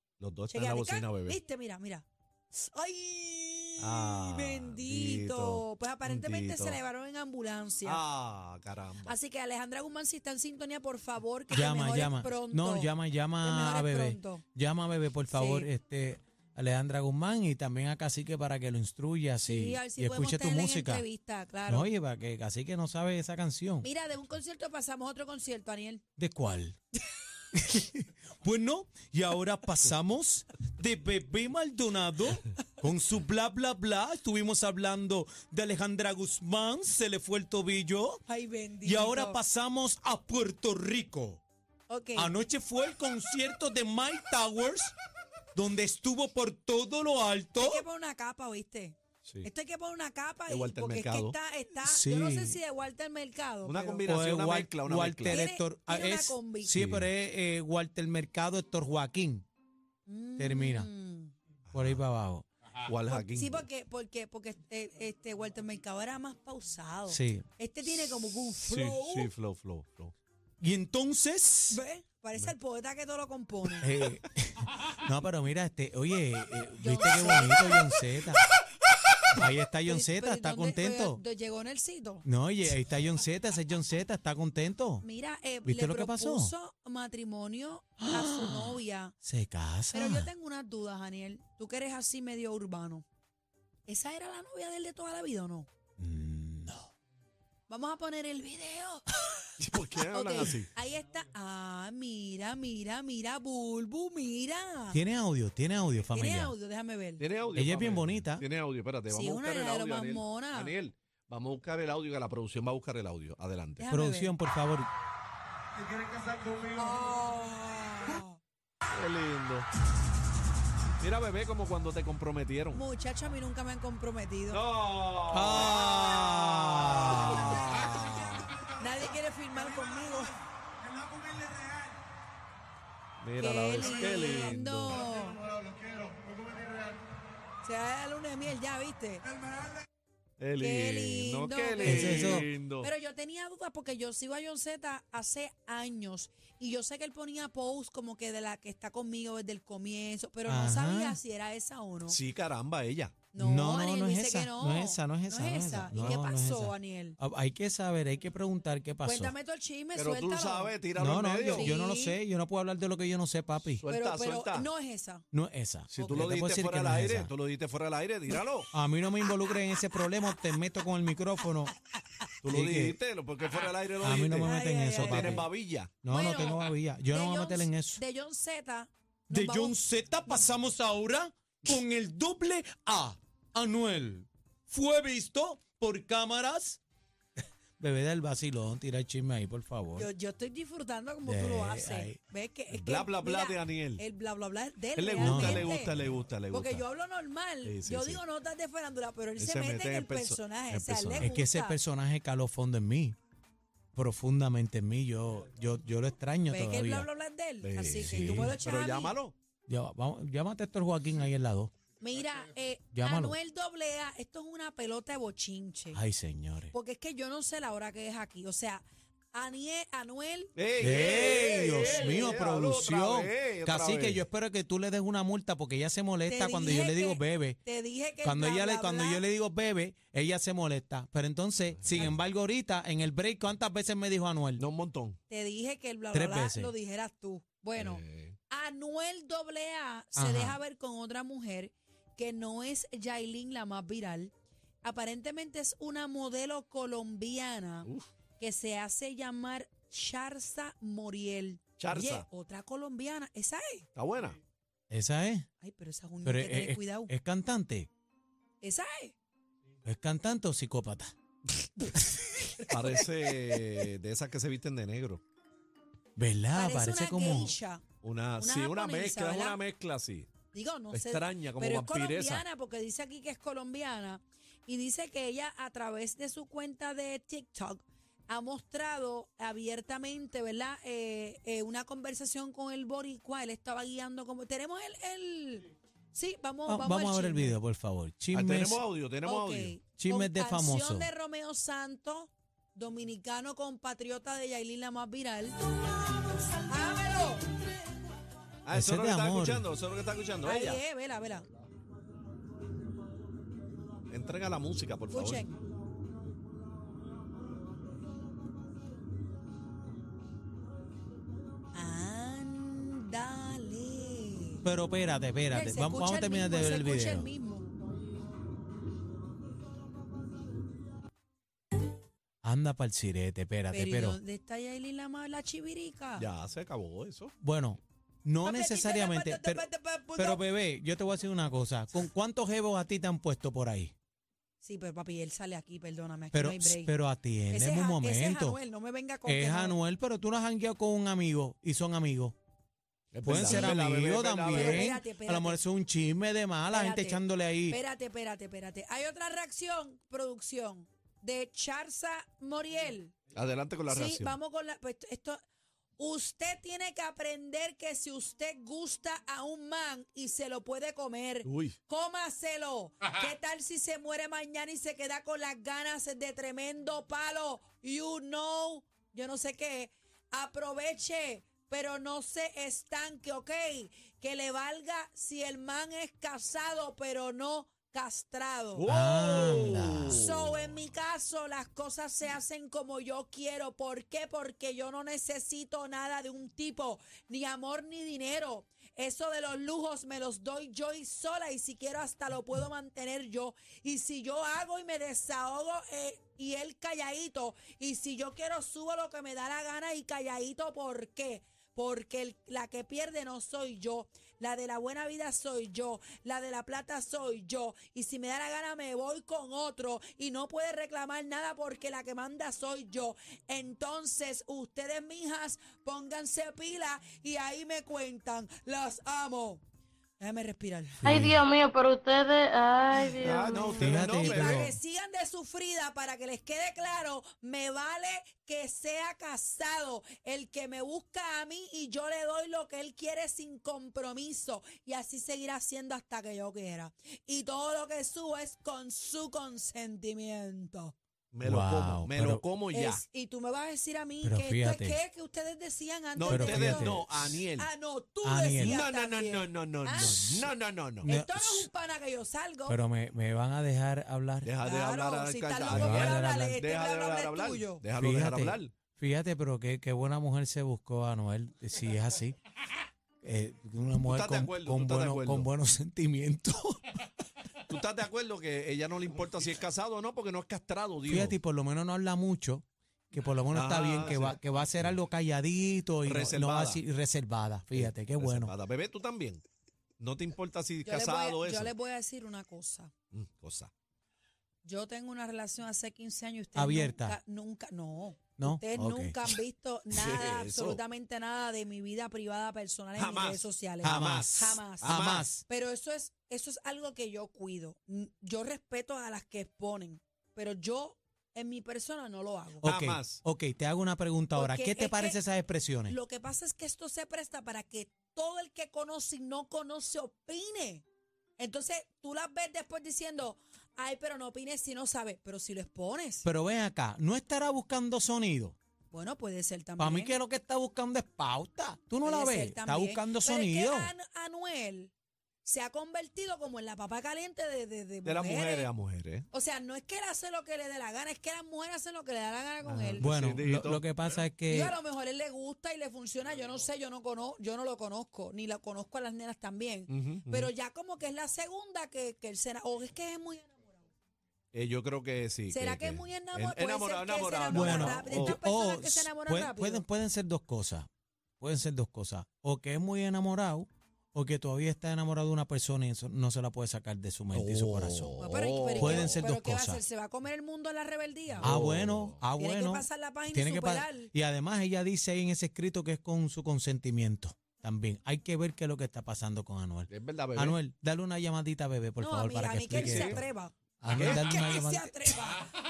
Los dos están en Chequea la de acá. bocina, bebé. Viste, mira, mira. ¡Ay! Ah, bendito. bendito, Pues aparentemente se bendito. la llevaron en ambulancia. Ah, caramba. Así que Alejandra Guzmán, si está en sintonía, por favor, que te Llama, mejores llama. pronto. No, llama, Que llama a mejores bebé. pronto. Llama a bebé, por favor, Sí. este Alejandra Guzmán y también a Cacique para que lo instruya Sí, si, a ver si y podemos escuche tu tenerla en música. entrevista, claro. No, oye, para que Cacique no sabe esa canción. Mira, de un concierto pasamos a otro concierto, Aniel. ¿De cuál? bueno, y ahora pasamos de Bebé Maldonado con su bla bla bla. Estuvimos hablando de Alejandra Guzmán, se le fue el tobillo. Ay, bendito. Y ahora Ah, pasamos a Puerto Rico. Ok. Anoche fue el concierto de Mike Towers, donde estuvo por todo lo alto. Hay que poner una capa, ¿oíste? Sí. Esto hay que poner una capa De y- Walter porque Mercado. es que está, está Sí. yo no sé si de Walter Mercado. Una pero- combinación, O, eh, una Wal- mezcla, una Walter mezcla. Héctor- Tiene- tiene una es- combi. sí, Sí. pero es eh, Walter Mercado, Héctor Joaquín, Mm. termina. por ahí para abajo. ¿Cuál Por- Jaquín? Sí, porque, porque, porque eh, este Walter Mercado era más pausado. Sí. Este tiene como que un Sí, flow. sí, flow, flow, flow. Y entonces... ¿Ve? Parece el poeta que todo lo compone. Eh, no, pero mira, este, oye, eh, viste John qué bonito John Z. Ahí está John Pero, Z, pero, está ¿dónde- contento. pero, ¿Llegó en el sitio? No, oye, ahí está John Z, ese es John Z, está contento. Mira, eh, ¿Viste le lo que pasó? propuso matrimonio a su novia. Se casa. Pero yo tengo unas dudas, Daniel. Tú que eres así medio urbano. ¿Esa era la novia de él de toda la vida o no? Mm, No. Vamos a poner el video. ¿Por qué hablan Ok, así? Ahí está. Ah, mira, mira, mira, Bulbu, mira. Tiene audio, tiene audio, familia. Tiene audio, déjame ver. Tiene audio. Ella es Pamela? bien bonita. Tiene audio, espérate. Sí, Vamos a una buscar el de las audio. Daniel. mamona. Daniel, vamos a buscar el audio que la producción va a buscar el audio. Adelante. Déjame Producción, por favor. Ah, Qué lindo. Mira, bebé, como cuando te comprometieron. Muchacha, a mí nunca me han comprometido. No. Nadie quiere firmar conmigo. Mira la vez. Qué lindo. Se da la luna de miel ya, ¿viste? Qué Qué lindo. lindo, Qué bebé. ¿Es eso? lindo. Pero yo tenía dudas porque yo sigo a John Z hace años y yo sé que él ponía posts como que de la que está conmigo desde el comienzo, pero no Ajá. sabía si era esa o no. Sí, caramba, ella. No, No, no, Daniel no es dice esa, que no. no es esa, no es esa, no es esa. ¿Y No, qué no es pasó, esa. Daniel? Ah, Hay que saber, hay que preguntar qué pasó. Cuéntame todo el chisme, Pero suéltalo. tú sabes, tíralo no, en no, medio. yo, yo no lo Sí. sé, yo no puedo hablar de lo que yo no sé, papi. Suelta, Pero, pero suelta. no es esa. No es esa. si tú lo Yo te puedo dijiste decir que fuera al no es aire, esa. tú lo dijiste fuera al aire, tíralo. A mí no me involucres en ese problema, te meto con el micrófono. Tú lo Así que dijiste, lo- porque fuera al aire lo A mí no me dijiste. meten en Ay, eso, ay, ay. papi. Tienes babilla. No, Bueno, no tengo babilla. Yo no De me voy a John- meter en eso. De John Z. De nos John vamos- Z pasamos ahora con el doble A. Anuel fue visto por cámaras. Bebé del vacilón, tira el chisme ahí, por favor. Yo, yo estoy disfrutando como De tú lo haces. ahí. ¿Ves que, es que, Bla, bla, bla mira, de Daniel. El bla, bla, bla de él. Él le gusta, le realmente. gusta, le gusta, le gusta. Porque yo hablo normal. Sí, sí, yo sí. digo notas de farándula, pero él, Él se, mete, en perso- en el personaje. el o sea, él le personaje. es que ese gusta. personaje caló fondo en mí. Profundamente en mí. Yo, yo, yo lo extraño ¿Ves que el bla, todavía. bla, bla de él? Sí, Así que sí. tú me lo echas a Pero mí. llámalo. Ya, vamos, llámate a Héctor Joaquín ahí en la 2. Mira, eh, Llámalo. Anuel AA, esto es una pelota de bochinche. Ay, señores. Porque es que yo no sé la hora que es aquí. O sea, Aniel, Anuel ¡Ey, ¡Ey, Dios mío, producción! Casi Casi que yo espero que tú le des una multa porque ella se molesta Te cuando dije yo le digo que- bebe. te dije que. el Cuando, bla, ella le, bla, cuando bla- yo le digo bebe, ella se molesta. Pero entonces, sin embargo, ahorita en el break, ¿cuántas veces me dijo Anuel? No, un montón. Te dije que el bla, bla, Tres bla veces. lo dijeras tú. Bueno, Eh, Anuel AA se Ajá. deja ver con otra mujer que no es Yailin la más viral. Aparentemente es una modelo colombiana Uf. que se hace llamar Charza Moriel. Charza. Oye, otra colombiana. Esa es. ¿Está buena? Esa es. Ay, pero esa es un Pero eh, hay que es, tener es- cuidado. es cantante. Esa es. ¿Es cantante o psicópata? Parece de esas que se visten de negro. ¿Verdad? Ah, Parece, una como. geisha. Una, Una sí, una japonesa, mezcla, es ¿verdad? una mezcla así. Digo, no sé. Extraña, como pero es vampiresa. Ah, colombiana porque dice aquí que es colombiana y dice que ella a través de su cuenta de TikTok ha mostrado abiertamente, ¿verdad? Eh, eh, una conversación con el boricua, él estaba guiando como... Tenemos el... el... Sí, vamos, Va- vamos, Ah, Oh, vamos al a ver el chisme. video, por favor. Ah, Chismes. tenemos audio, tenemos Ok. audio. Chismes Con de famoso. Canción de Romeo Santos, dominicano compatriota de Yailin la más viral. ¡Ámelo! Ah, eso Ese es lo que es de está amor. escuchando, eso es lo que está escuchando Ahí ella. es, vela, vela. Entrega la música, por favor. Escuchen. Ándale. Pero espérate, espérate. Se Vamos, vamos escucha a el terminar de mismo, ver se el escucha video. Ah, mismo. Anda para el sirete, espérate, Pero ¿y pero. ¿dónde está Yailin la, ma- la chivirica? Ya se acabó eso. Bueno, no Papi, aquí necesariamente. tenemos- Pero, pero, bebé, yo te voy a decir una cosa. ¿Con cuántos jevos a ti te han puesto por ahí? Sí, pero papi, él sale aquí, perdóname. Aquí Pero, no hay break. pero Ese es atiéndeme un a- Ese es momento. Anuel, no me venga con que Es no. Anuel, pero tú no has jangueado con un amigo y son amigos. Es Pueden verdad, ser es verdad, amigos bebé, es verdad, también. bebé. Espérate, A espérate. lo mejor es un chisme de mala, la gente Espérate, echándole ahí. Espérate, espérate, espérate. Hay otra reacción, producción, de Charza Moriel. Adelante con la sí, reacción. vamos con la. pues, esto, usted tiene que aprender que si usted gusta a un man y se lo puede comer, Uy. cómaselo. ¿Qué tal si se muere mañana y se queda con las ganas de tremendo palo? You know, yo no sé qué. Aproveche, pero no se estanque, ¿ok? Que le valga si el man es casado, pero no castrado. Anda. So, en mi caso, las cosas se hacen como yo quiero. ¿Por qué? Porque yo no necesito nada de un tipo, ni amor ni dinero. Eso de los lujos me los doy yo y sola y si quiero hasta lo puedo mantener yo. Y si yo hago y me desahogo eh, y él calladito. Y si yo quiero subo lo que me da la gana y calladito, ¿por qué? Porque el- la que pierde no soy yo, la de la buena vida soy yo, la de la plata soy yo. Y si me da la gana me voy con otro y no puede reclamar nada porque la que manda soy yo. Entonces, ustedes, mijas, pónganse pila y ahí me cuentan. Las amo. Déjame respirar. Ay, Dios mío, pero ustedes, ay, Dios Ah, mío. no, ustedes no, Fíjate, pero- Para que sigan de sufrida, para que les quede claro, me vale que sea casado. El que me busca a mí y yo le doy lo que él quiere sin compromiso. Y así seguirá siendo hasta que yo quiera. Y todo lo que subo es con su consentimiento. Me lo Wow, como, me pero- lo como Oh, ya. Es- y tú me vas a decir a mí Pero que esto fíjate. es que, que ustedes decían antes. No, Pero de ustedes fíjate. no, Aniel. Ah, no, tú Aniel. decías. No, no, no, también. no, no, no, no, Ah. no, no, no, no. No. Esto no es un pana que yo salgo. Pero me, me van a dejar hablar. Deja de Claro, hablar al si estás cantante. loco por Deja de hablar, hablar, este deja de habla, hablar, habla hablar. tuyo. Déjalo dejar Fíjate. hablar. Fíjate, pero qué, qué buena mujer se buscó a Noel, si es así. Eh, una mujer estás de con, acuerdo, con tú estás de buenos- acuerdo. con buenos sentimientos. ¿Tú estás de acuerdo que ella no le importa si es casado o no? Porque no es castrado, Dios. Fíjate, y por lo menos no habla mucho, que por lo menos está Ah, bien, que, sí. va, que va a ser algo calladito y no- no va a Reservada. decir- y reservada. Fíjate, qué bueno. Reservada. Bebé, tú también. No te importa si es Yo les voy a- casado o eso. yo les voy a decir una cosa. Mm, cosa. Yo tengo una relación hace 15 años y ustedes Abierta. Nunca, nunca no. ¿No? Ustedes Ok. nunca han visto nada, Sí, eso. absolutamente nada de mi vida privada personal en mis Jamás, redes sociales. jamás, Ah. Jamás. Jamás. Pero eso es, eso es algo que yo cuido. N- Yo respeto a las que exponen, pero yo en mi persona no lo hago. Ok, Jamás. ok, te hago una pregunta ahora. Porque ¿Qué es te que parecen esas expresiones? Lo que pasa es que esto se presta para que todo el que conoce y no conoce opine. Entonces tú las ves después diciendo, ay, pero no opines si no sabes, pero si lo expones. Pero ven acá, no estará buscando sonido. bueno, puede ser también. Para mí que lo que está buscando es pauta. Tú no la Puede ser ves. Está también. buscando Pero es que sonido. An- Anuel se ha convertido como en la papa caliente de, de, de De las mujeres. mujeres a mujeres. O sea, no es que él hace lo que le dé la gana, es que las mujeres hacen lo que le da la gana con él. Ah, Bueno, lo, Decidito. lo que pasa Digo, es que a lo mejor él le gusta y le funciona, yo no sé, yo no cono, yo no lo conozco, ni lo conozco a las nenas también. Ujú, ujú. Pero ya como que es la segunda que, que él será, o es que es muy enamorado. Eh, yo creo que sí. ¿Será que es muy enamorado? En- Enamorado, Puede ser que se enamorado. enamora bueno, oh, rápido. o- Estas personas que o se enamoran pueden- rápido. pueden pueden ser dos cosas. Pueden ser dos cosas. O que es muy enamorado o que todavía está enamorado de una persona y eso no se la puede sacar de su mente y su Oh. corazón. Bueno, pero- pero- pero- Pueden ser pero dos ¿qué va a cosas. hacer? ¿Se va a comer el mundo en la rebeldía? Ah, bueno, ah, Tiene que bueno. pasar la página y Tiene que pa- superar. y además ella dice ahí en ese escrito que es con su consentimiento. También hay que ver qué es lo que está pasando con Anuel. pues, Es verdad, bebé. Anuel, dale una llamadita a bebé, por no, favor, a mí, para a que mí que él explique. se esto. atreva. Anuel, dale una Que se llamadita. atreva.